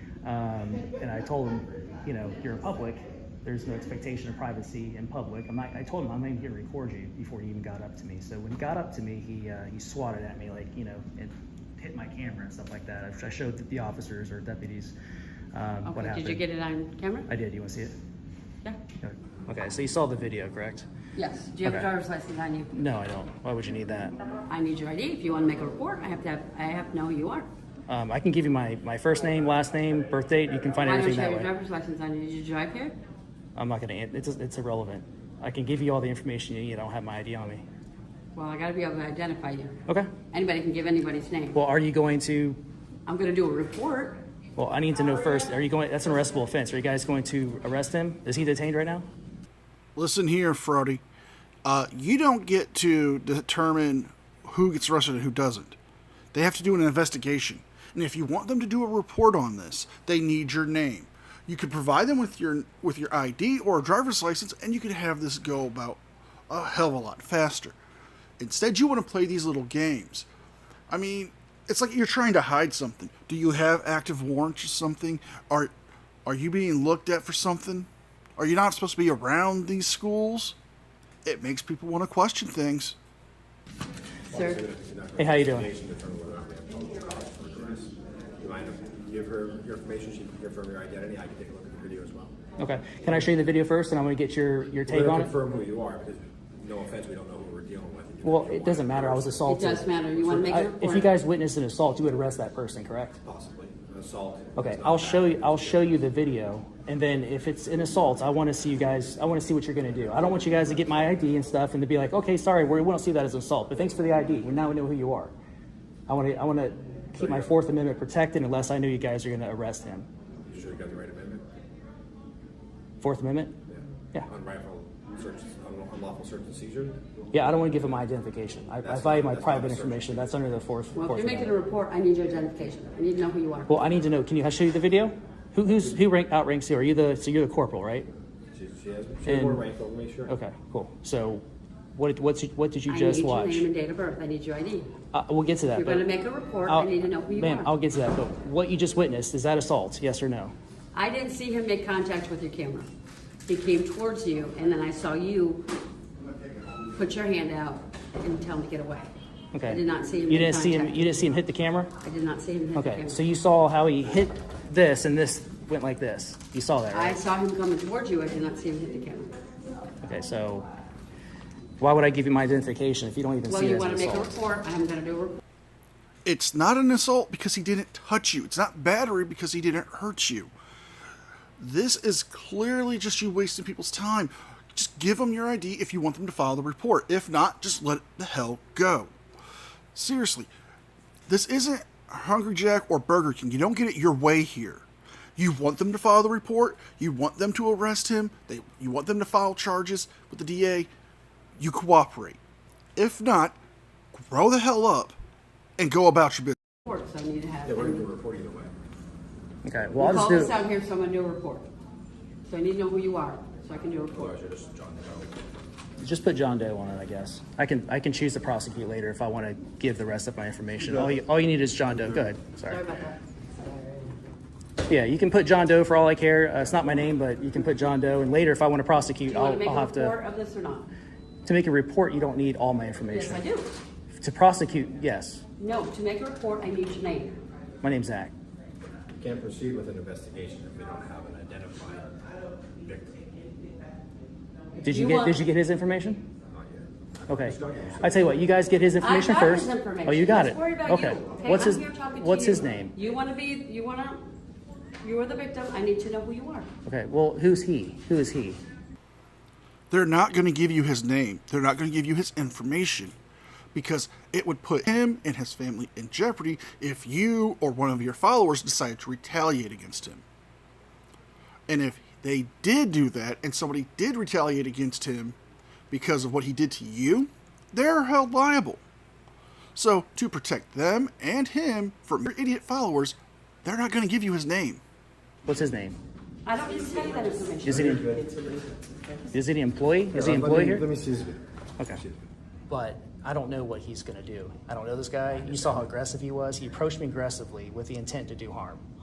Um, and I told him, you know, you're in public. There's no expectation of privacy in public. I'm not, I told him I'm not even going to record you before he even got up to me. So when he got up to me, he uh, he swatted at me like you know and hit my camera and stuff like that. I, I showed the officers or deputies um, what Okay, happened. did you get it on camera? I did. You want to see it? Yeah. Okay. So you saw the video, correct? Yes, do you have a Okay. driver's license on you? No, I don't. Why would you need that? I need your ID, if you wanna make a report, I have to have, I have to know who you are. Um, I can give you my, my first name, last name, birth date. You can find Why don't everything you have that your way. driver's license on you, did you drive here? I'm not gonna. an- It's it's irrelevant. I can give you all the information you need. I don't have my ID on me. Well, I gotta be able to identify you, Okay. anybody can give anybody's name. Well, are you going to? I'm gonna do a report, Well, I need to know first. Are you going? That's an arrestable offense. Are you guys going to arrest him? Is he detained right now? Listen here, Frody. Uh, you don't get to determine who gets arrested and who doesn't. They have to do an investigation. And if you want them to do a report on this, they need your name. You could provide them with your with your ID or a driver's license, and you could have this go about a hell of a lot faster. Instead, you want to play these little games. I mean, it's like you're trying to hide something. Do you have active warrants or something? Are are you being looked at for something? Are you not supposed to be around these schools? It makes people want to question things. sir. Hey, how you doing? information to determine whether or not we have probable cause for arrest. You mind if you give her your information, she can give her your identity, I can take a look at the video as well. Okay. Can I show you the video first, and I'm gonna get your your We're take gonna on it? confirm who you are, because no offense, we don't know who we're dealing with. Well, it doesn't matter. I was It assaulted. does matter, you wanna make I- a report? if you guys witnessed an assault, you would arrest that person, correct? Possibly, assault. Okay, It's not I'll bad. show you. I'll show you the video, and then if it's an assault, I want to see you guys. I want to see what you're going to do. I don't want you guys to get my ID and stuff, and to be like, okay, sorry, we won't see that as an assault, but thanks for the ID. We now know who you are. I want to. I want to keep my Fourth Amendment protected unless I know you guys are going to arrest him. You sure you got the right amendment? Fourth Amendment. Yeah. Unlawful search, unlawful search and seizure? Yeah, I don't want to give him my identification. I, I That's- value my that's not a private search. information. That's under the Fourth. Well, if fourth you're making a Amendment. report, I need your identification, I need to know who you are. Well, I need to know. Can you show you the video? Who, who's who rank outranks you? Are you the so you're the corporal, right? She, she has, she has And- more rank, but make sure. Okay, cool. So, what what's what did you I need just your watch? name and date of birth, I need your ID. Uh, we'll get to that. You're but gonna make a report, I'll- I need to know who you Ma'am, I'll are. get to that, but what you just witnessed, is that assault, yes or no? I didn't see him make contact with your camera. He came towards you, and then I saw you put your hand out and tell him to get away. Okay. I did not see him You make didn't see him, contact. you didn't see him hit the camera? I did not see him hit the Okay, camera. so you saw how he hit this and this went like this? You saw that, I right? saw him coming towards you, I did not see him hit the camera. Okay, so why would I give you my identification if you don't even Well, see you it as an wanna make a assault? report, I'm gonna do a report. It's not an assault because he didn't touch you. It's not battery because he didn't hurt you. This is clearly just you wasting people's time. Just give them your ID if you want them to file the report. If not, just let the hell go. Seriously, this isn't Hungry Jack or Burger King. You don't get it your way here. You want them to file the report. You want them to arrest him. They, you want them to file charges with the DA. You cooperate. If not, grow the hell up and go about your business. so I need to have. Yeah, we're gonna do a report either way. Okay, well, I'll just Call do. this out here, so I'm gonna do a report. So I need to know who you are, so I can do a report. Otherwise, you're just John Doe. Just put John Doe on it, I guess. I can, I can choose to prosecute later if I want to give the rest of my information. All you, all you need is John Doe. Go ahead, Sorry sorry. about that. Yeah, you can put John Doe for all I care. Uh, it's not my name, but you can put John Doe. And later, if I want to prosecute, Do you wanna I'll, make I'll a have to. report of this or not? To make a report, you don't need all my Yes, information. I do. To prosecute, yes. No, to make a report, I need your name. My name's Zach. You Can't proceed with an investigation if we don't have an identified victim. Did you, You get want- did you get his information? Not yet. Okay. I tell you what, you guys get his information I got first. his information. Oh, you got Let's it. Worry about okay. You. What's I'm his Here talking to What's you. his name? You want to be? You want to? You are the victim. I need to know who you are. Okay. Well, who's he? Who is he? They're not going to give you his name. They're not going to give you his information because it would put him and his family in jeopardy if you or one of your followers decided to retaliate against him. And if they did do that and somebody did retaliate against him because of what he did to you, they're held liable. So, to protect them and him from your idiot followers, they're not going to give you his name. What's his name? I don't need to tell you that information. Is he is he an employee? Is he an Uh, Let employee me- Let here? me see this video. Okay. But I don't know what he's gonna do. I don't know this guy. You saw how aggressive he was. He approached me aggressively with the intent to do harm,